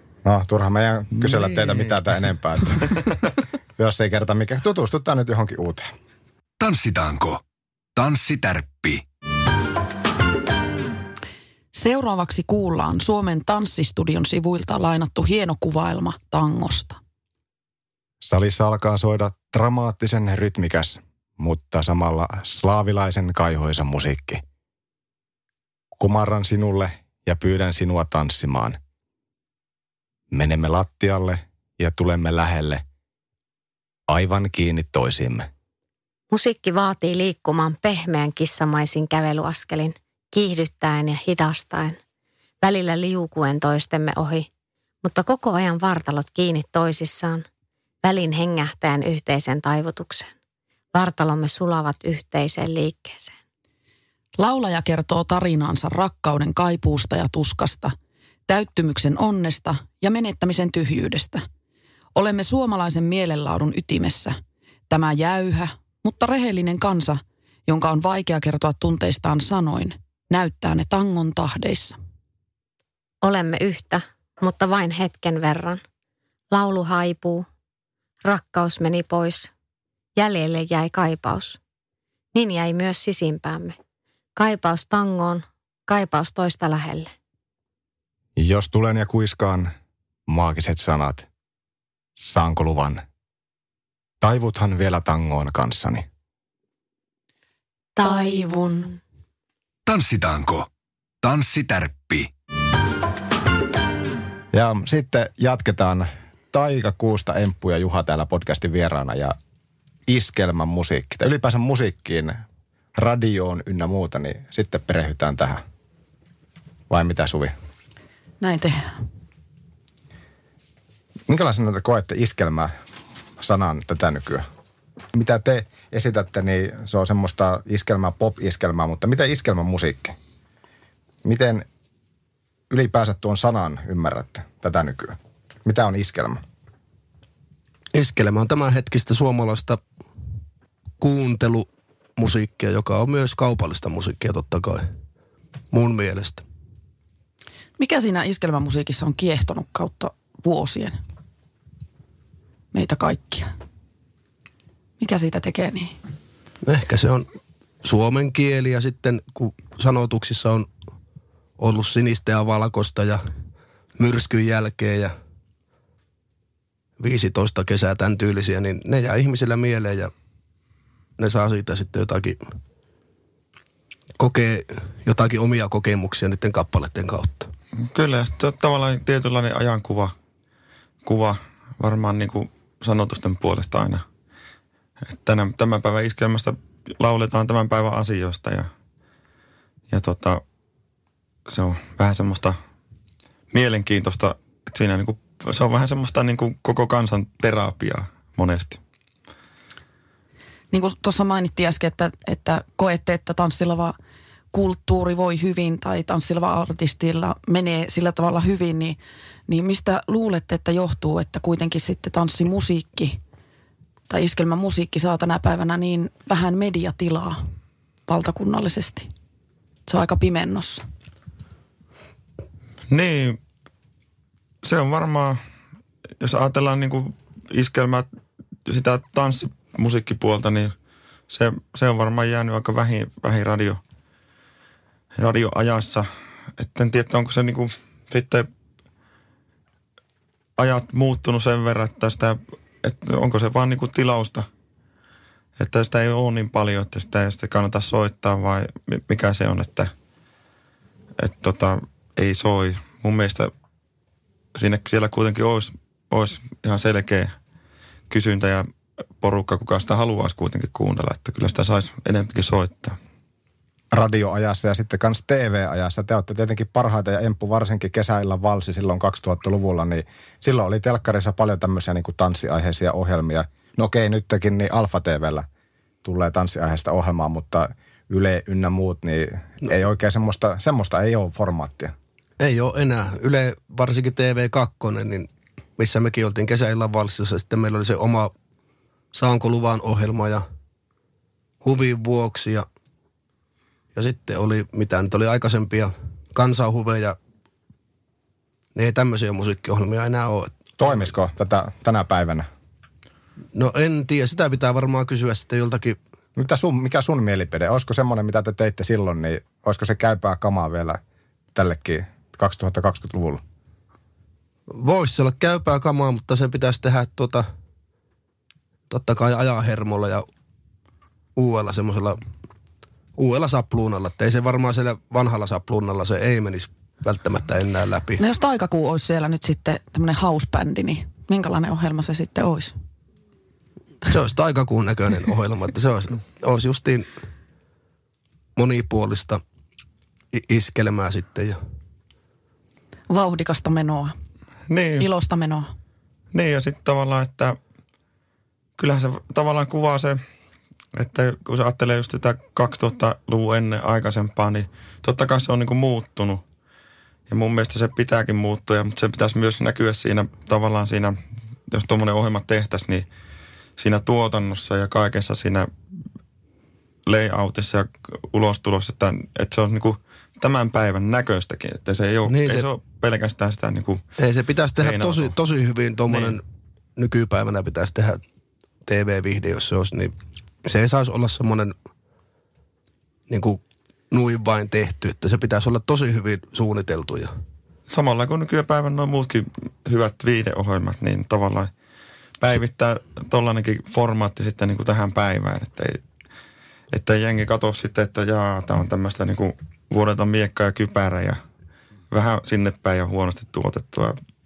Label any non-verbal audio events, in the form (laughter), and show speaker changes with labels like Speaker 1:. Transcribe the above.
Speaker 1: No, turha meidän kysellä teitä mitään tai enempää. Että (laughs) jos ei kerta mikä, tutustutaan nyt johonkin uuteen.
Speaker 2: Tanssitaanko? Tanssitärppi.
Speaker 3: Seuraavaksi kuullaan Suomen tanssistudion sivuilta lainattu hieno kuvailma tangosta.
Speaker 1: Salissa alkaa soida dramaattisen rytmikäs, mutta samalla slaavilaisen kaihoisa musiikki. Kumarran sinulle ja pyydän sinua tanssimaan. Menemme lattialle ja tulemme lähelle, aivan kiinni toisiimme.
Speaker 4: Musiikki vaatii liikkumaan pehmeän kissamaisin kävelyaskelin, kiihdyttäen ja hidastaen, välillä liukuen toistemme ohi, mutta koko ajan vartalot kiinni toisissaan, välin hengähtäen yhteisen taivutukseen. Vartalomme sulavat yhteiseen liikkeeseen.
Speaker 3: Laulaja kertoo tarinaansa rakkauden kaipuusta ja tuskasta, täyttymyksen onnesta ja menettämisen tyhjyydestä. Olemme suomalaisen mielenlaadun ytimessä. Tämä jäyhä, mutta rehellinen kansa, jonka on vaikea kertoa tunteistaan sanoin, näyttää ne tangon tahdeissa.
Speaker 4: Olemme yhtä, mutta vain hetken verran. Laulu haipuu. Rakkaus meni pois. Jäljelle jäi kaipaus. Niin jäi myös sisimpäämme. Kaipaus tangoon, kaipaus toista lähelle.
Speaker 1: Jos tulen ja kuiskaan maagiset sanat, saanko luvan? Taivuthan vielä tangoon kanssani.
Speaker 4: Taivun.
Speaker 2: Tanssitaanko? Tanssitärppi.
Speaker 1: Ja sitten jatketaan Taika Kuusta, Emppu ja Juha täällä podcastin vieraana ja iskelmän musiikki. Tai ylipäänsä musiikkiin, radioon ynnä muuta, niin sitten perehdytään tähän. Vai mitä Suvi?
Speaker 3: Näin tehdään.
Speaker 1: Minkälaisena te koette iskelmä sanan tätä nykyään? Mitä te esitätte, niin se on semmoista iskelmää, pop-iskelmää, mutta miten iskelmän musiikki? Miten ylipäänsä tuon sanan ymmärrätte tätä nykyään? Mitä on iskelmä?
Speaker 5: Iskelmä on tämänhetkistä suomalaista kuuntelumusiikkia, joka on myös kaupallista musiikkia totta kai. Mun mielestä.
Speaker 3: Mikä siinä iskelmämusiikissa on kiehtonut kautta vuosien? Meitä kaikkia. Mikä siitä tekee niin?
Speaker 5: Ehkä se on suomen kieli ja sitten kun sanotuksissa on ollut sinistä ja valkoista ja myrskyn jälkeen ja 15 kesää tämän tyylisiä, niin ne jää ihmisillä mieleen ja ne saa siitä sitten jotakin, kokee jotakin omia kokemuksia niiden kappaleiden kautta.
Speaker 6: Kyllä, ja sitten tavallaan tietynlainen ajankuva, kuva varmaan niin kuin sanotusten puolesta aina. Että tänä, tämän päivän iskelmästä lauletaan tämän päivän asioista ja, ja tota, se on vähän semmoista mielenkiintoista, että siinä niin kuin, se on vähän semmoista niin kuin koko kansan terapiaa monesti.
Speaker 3: Niin kuin tuossa mainittiin äsken, että, että koette, että tanssilava kulttuuri voi hyvin tai tanssilava artistilla menee sillä tavalla hyvin, niin, niin mistä luulette, että johtuu, että kuitenkin sitten tanssimusiikki tai iskelmämusiikki saa tänä päivänä niin vähän mediatilaa valtakunnallisesti? Se on aika pimennossa.
Speaker 6: Niin, se on varmaan, jos ajatellaan niin kuin iskelmää, sitä tanssimusiikkipuolta, niin se, se on varmaan jäänyt aika vähin, vähin radio, radioajassa. Et en tiedä, onko se niin kuin sitten ajat muuttunut sen verran, että, sitä, että onko se vaan niin kuin tilausta, että sitä ei ole niin paljon, että sitä ei sitä kannata soittaa vai mi- mikä se on, että, että tota, ei soi. Mun mielestä siinä, siellä kuitenkin olisi, olisi ihan selkeä kysyntä ja porukka, kuka sitä haluaisi kuitenkin kuunnella, että kyllä sitä saisi enempikin soittaa.
Speaker 1: radioajassa ja sitten myös TV-ajassa. Te olette tietenkin parhaita ja Emppu varsinkin kesäillä valsi silloin 2000-luvulla, niin silloin oli telkkarissa paljon tämmöisiä niin kuin tanssiaiheisia ohjelmia. No okei, nytkin niin Alfa TVllä tulee tanssiaiheista ohjelmaa, mutta Yle ynnä muut, niin no. ei oikein semmoista, semmoista ei ole formaattia.
Speaker 5: Ei ole enää. Yle, varsinkin TV2, niin missä mekin oltiin kesäillan valssissa. Sitten meillä oli se oma Saanko luvan ohjelma ja huvin vuoksi ja, ja sitten oli, mitä nyt oli aikaisempia kansanhuveja. Ne ei tämmöisiä musiikkiohjelmia enää ole.
Speaker 1: Toimisiko tätä tänä päivänä?
Speaker 5: No en tiedä, sitä pitää varmaan kysyä sitten joltakin.
Speaker 1: Mitä sun, mikä sun mielipide? Olisiko semmoinen, mitä te teitte silloin, niin olisiko se käypää kamaa vielä tällekin 2020-luvulla?
Speaker 5: Voisi olla käypää kamaa, mutta se pitäisi tehdä tuota, totta kai ajahermolla ja uudella semmoisella, uudella sapluunalla. Että ei se varmaan siellä vanhalla sapluunalla se ei menisi välttämättä enää läpi.
Speaker 3: No jos Taikakuu olisi siellä nyt sitten tämmöinen housebändi, niin minkälainen ohjelma se sitten olisi?
Speaker 5: Se olisi taikakuun näköinen ohjelma, että se olisi, olisi justiin monipuolista iskelmää sitten ja
Speaker 3: Vauhdikasta menoa,
Speaker 6: Niin,
Speaker 3: ilosta menoa.
Speaker 6: Niin ja sitten tavallaan, että kyllähän se tavallaan kuvaa se, että kun se ajattelee just sitä 2000-luvun ennen aikaisempaa, niin totta kai se on niinku muuttunut. Ja mun mielestä se pitääkin muuttua, ja- mutta se pitäisi myös näkyä siinä tavallaan siinä, jos tuommoinen ohjelma tehtäisiin, niin siinä tuotannossa ja kaikessa siinä layoutissa ja ulostulossa, että, että se on niinku tämän päivän näköistäkin, että se ei ole,
Speaker 5: Niin
Speaker 6: niin ei
Speaker 5: se-
Speaker 6: se, ole pelkästään sitä niinku,
Speaker 5: Ei se pitäisi tehdä tosi, tosi hyvin tuommoinen, niin.
Speaker 6: Niin.
Speaker 5: nykypäivänä pitäisi tehdä TV-vihde, jos se olisi, niin se ei saisi olla semmoinen niin kuin nuin vain tehty, että se pitäisi olla tosi hyvin suunniteltu ja
Speaker 6: samalla kuin nykypäivän nuo muutkin hyvät viideohjelmat, niin tavallaan päivittää tollainenkin formaatti sitten niin kuin tähän päivään, että ei, että jengi katso sitten, että jaa, tämä on tämmöistä niin kuin vuodelta miekka ja kypärä ja vähän sinne päin ja huonosti tuotettua.